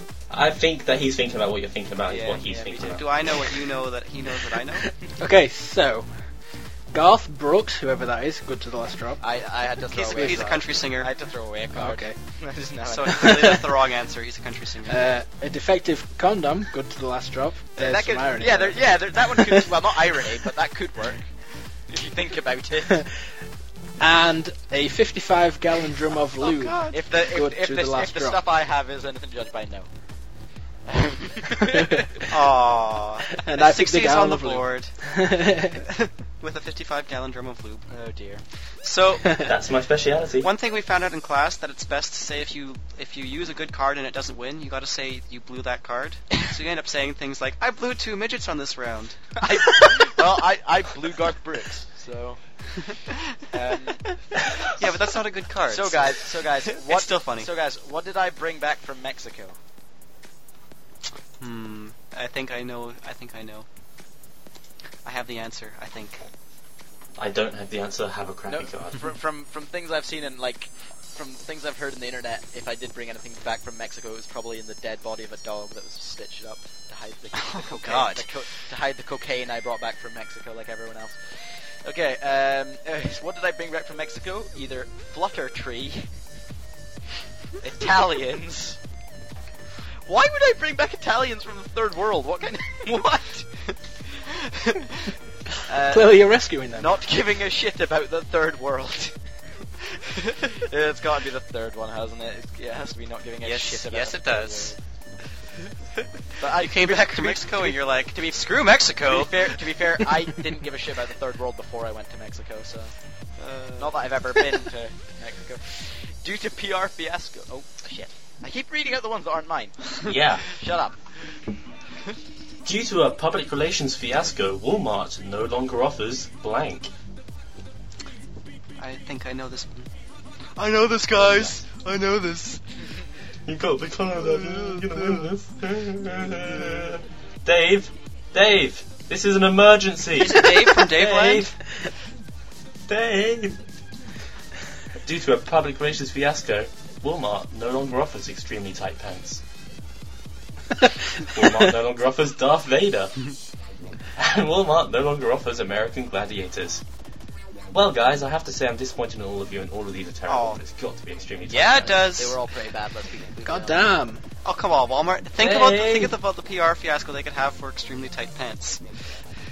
I think that he's thinking about what you're thinking about, is Yeah, what he's yeah, me thinking about. Do I know what you know that he knows that I know? okay, so Garth Brooks, whoever that is, good to the last drop. I I had to throw He's, away. he's a card. country singer, I had to throw away a card. Okay. I just know so it. clearly that's the wrong answer. He's a country singer. Uh, a defective condom, good to the last drop. There's that could, some irony. yeah, there, yeah, there, that one could well not irony, but that could work if you think about it. and a 55 gallon drum of lube. Oh, If the Good if, if, to the, the last if the drop. stuff I have is anything judged by no. Uh, Aww. And I picked 60 the is on gallon the of lube. board with a 55 gallon drum of lube. oh dear. So That's my speciality. one thing we found out in class that it's best to say if you if you use a good card and it doesn't win, you got to say you blew that card. So you end up saying things like I blew two midgets on this round. I, well, I, I blew Garth Brooks, so. Um, Yeah, but that's not a good card. so guys, so guys, what, It's still funny. So guys, what did I bring back from Mexico? Hmm. I think I know. I think I know. I have the answer. I think. I don't have the answer. Have a crappy card. from, from from things I've seen and like from things I've heard on the internet, if I did bring anything back from Mexico, it was probably in the dead body of a dog that was stitched up to hide the, the Oh, cocaine, God. the co- to hide the cocaine I brought back from Mexico, like everyone else. Okay, um, uh, what did I bring back from Mexico? Either flutter tree, Italians. Why would I bring back Italians from the third world? What kind? Of, what? Uh, Clearly, you're rescuing them. Not giving a shit about the third world. it's got to be the third one, hasn't it? It- It has to be not giving a Yes, shit about. yes, the it third does. world. but I, you came to be- back to to be- Mexico to be- and you're like, to be- screw To Mexico. be fair, to be fair, I didn't give a shit about the third world before I went to Mexico, so Uh, not that I've ever been to Mexico. Due to PR fiasco. Oh shit! I keep reading out the ones that aren't mine. Yeah. Shut up. Due to a public relations fiasco, Walmart no longer offers blank. I think I know this. one. I know this, guys. I know this. You got the clown of Dave, Dave, this is an emergency. Is it Dave from Dave Land? Dave. Dave. Due to a public relations fiasco, Walmart no longer offers extremely tight pants. Walmart no longer offers Darth Vader. And Walmart no longer offers American Gladiators. Well, guys, I have to say I'm disappointed in all of you, and all of these are terrible. Oh. but It's got to be extremely tight. Yeah, it does. pants. They were all pretty bad. Let's be completely God honest. damn. Oh come on, Walmart. Think about the, think Hey. about the PR fiasco they could have for extremely tight pants.